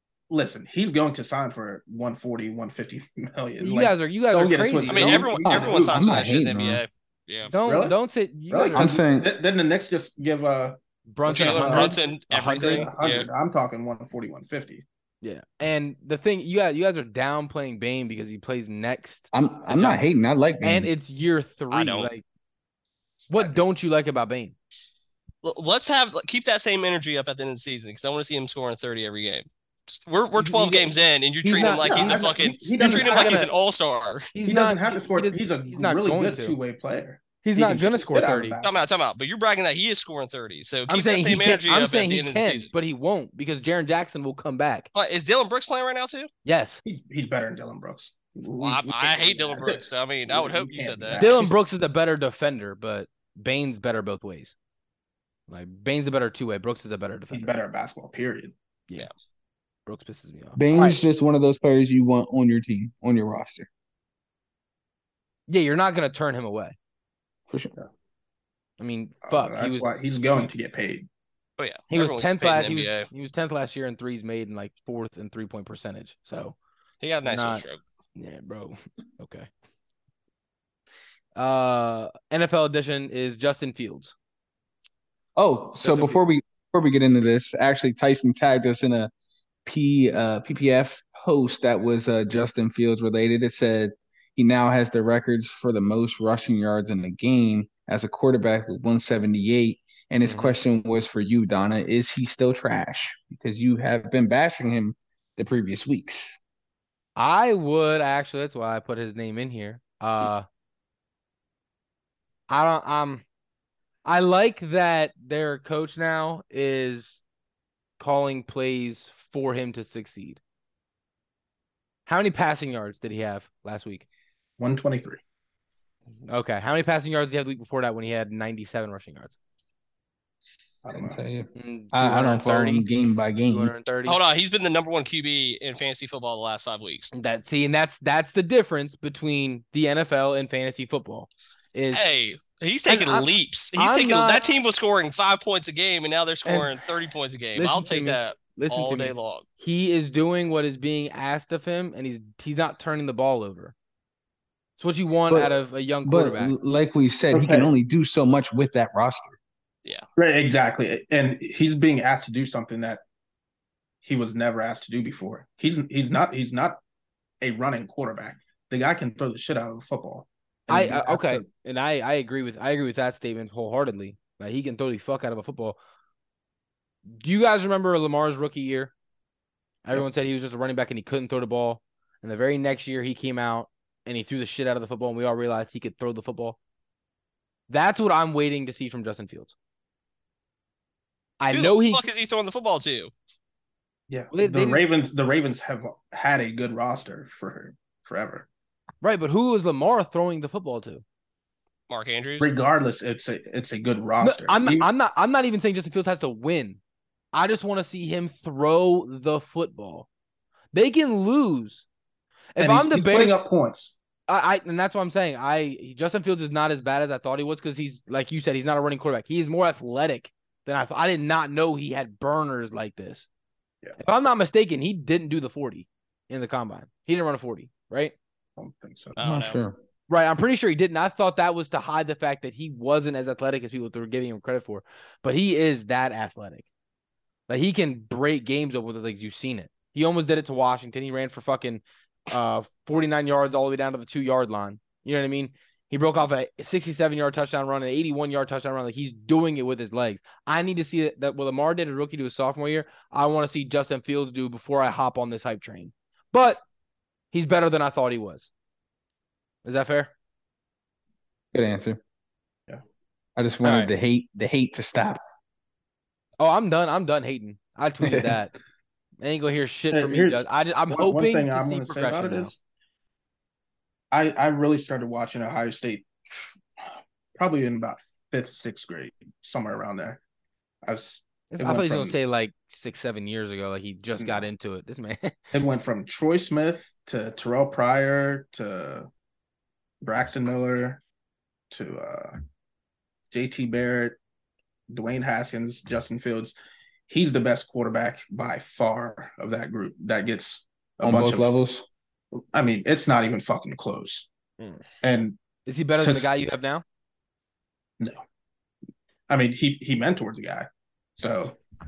listen, he's going to sign for 140, 150 million. You Like, oh, guys are. You guys don't are get it crazy. twisted. I mean, Don't- everyone oh, everyone dude, signs I'm for not that shit in the hating, NBA. Yeah. Don't Really? don't sit. You Really? guys are I'm saying th- then the Knicks just give uh, Brunson. Jalen Jalen 100, Brunson, a hundred, everything. a Yeah. hundred. I'm talking 140, 150. Yeah, and the thing you guys you guys are downplaying Bane because he plays next, I'm I'm not job. hating. I like Mm. and Bane. it's year three. don't. Like, what don't you like about Bane? L- Let's have like, keep that same energy up at the end of the season because I want to see him scoring 30 every game. Just, we're we're He's- 12 he's- games in, and you he's treat him not- like Yeah, he's I- a fucking. He, he You doesn't, treat him have like to- he's an all star. he He's doesn't not- have to score. doesn't- he's a he's not really going good to. two way player. He's He not can gonna shoot score the shit out of 30. the Time basket. out, time out. But you're bragging that he is scoring 30. So keep I'm that saying he same can. energy I'm up at saying the he end of the can, season. but he won't because Jaron Jackson will come back. But is Dylan Brooks playing right now too? Yes, He's, he's better than Dylan Brooks. We- Well, I, we I can't hate do Dylan that. Brooks. I mean, I We- would hope we you said can't do that. that. Dylan Brooks is a better defender, but Bane's better both ways. Like Bane's a better two way. Brooks is a better defender. He's better at basketball. Period. Brooks pisses me off. Bane's All right. just one of those players you want on your team, on your roster, Yeah, you're not gonna turn him away. for sure. I mean, Uh, fuck. that's he was why he's going to get paid. Oh yeah, he was Everyone gets tenth paid in last. the He was, NBA. he was tenth last year in threes made and like fourth in three point percentage. So. He got a nice little not- stroke. Yeah, bro. Okay. Uh, NFL edition is Justin Fields. Oh, so Doesn't- before we before we get into this, actually Tyson tagged us in a P uh, PPF post that was uh, Justin Fields related. It said he now has the records for the most rushing yards in a game as a quarterback with 178. And his Mhm. question was for you, Donna: Is he still trash? Because you have been bashing him the previous weeks. I would actually. That's why I put his name in here. Uh, I don't. Um, I like that their coach now is calling plays for him to succeed. How many passing yards did he have last week? One twenty three. Okay. How many passing yards did he have the week before that when he had 97 rushing yards? I don't Couldn't know. tell you. Mm, I, I don't follow him 230, game by game. 230. Hold on, he's been the number one QB in fantasy football the last five weeks. That see, and that's that's the difference between the NFL and fantasy football. Is Hey, he's I'm- taking I'm- leaps. He's I'm taking not- that team was scoring five points a game, and now they're scoring thirty points a game. Listen I'll to take me. that listen all to me. day long. He is doing what is being asked of him, and he's he's not turning the ball over. It's what you want But- out of a young But quarterback. l- like we said, he can Okay. only do so much with that roster. Right, exactly. And he's being asked to do something that he was never asked to do before. He's he's not he's not a running quarterback. The guy can throw the shit out of the football. And I he's uh, asked okay, to- and I I agree with I agree with that statement wholeheartedly. Like he can throw the fuck out of a football. Do you guys remember Lamar's rookie year? Everyone said he was just a running back and he couldn't throw the ball. And the very next year he came out and he threw the shit out of the football and we all realized he could throw the football. That's what I'm waiting to see from Justin Fields. I Who know the he fuck is he throwing the football to? yeah. They- the they just- Ravens the Ravens have had a good roster for forever. right, but who is Lamar throwing the football to? Mark Andrews. Regardless, it's a it's a good No, roster. I'm not, Even- I'm not I'm not even saying Justin Fields has to win. I just want to see him throw the football. They can lose. If and he's- I'm the he's putting Bears, up points. I, I and that's what I'm saying. I Justin Fields is not as bad as I thought he was because he's like you said, he's not a running quarterback. He is more athletic than I thought. I did not know he had burners like this. Yeah. If I'm not mistaken, he didn't do the 40 in the combine. He didn't run a 40, right? I don't think so. I Oh, I'm don't not know. sure. Right, I'm pretty sure he didn't. I thought that was to hide the fact that he wasn't as athletic as people were giving him credit for, but he is that athletic. Like he can break games up with his legs. You've seen it. He almost did it to Washington. He ran for fucking uh 49 yards all the way down to the two yard line. You know what I mean? He broke off a 67 yard touchdown run, an 81 yard touchdown run. Like he's doing it with his legs. I need to see that, that what Lamar did as rookie to his sophomore year. I want to see Justin Fields do before I hop on this hype train. But he's better than I thought he was. Is that fair? Good answer. Yeah. I just wanted Alright. the hate the hate to stop. Oh, I'm done. I'm done hating. I tweeted that. Ain't gonna hear shit Hey, from me, here's Judge. I, am One- hoping one thing to I'm see going to say about progression. it now. is, I I really started watching Ohio State probably in about fifth, sixth grade, somewhere around there. I was I It thought went he was gonna from- say like six, seven years ago, like he just got into it. This man, it went from Troy Smith to Terrell Pryor to Braxton Miller to uh JT Barrett, Dwayne Haskins, Justin Fields. He's the best quarterback by far of that group that gets a on bunch both of levels. I mean, it's not even fucking close. Mm. And is he better than the Just- guy you have now? no, I mean, he he mentored the guy, so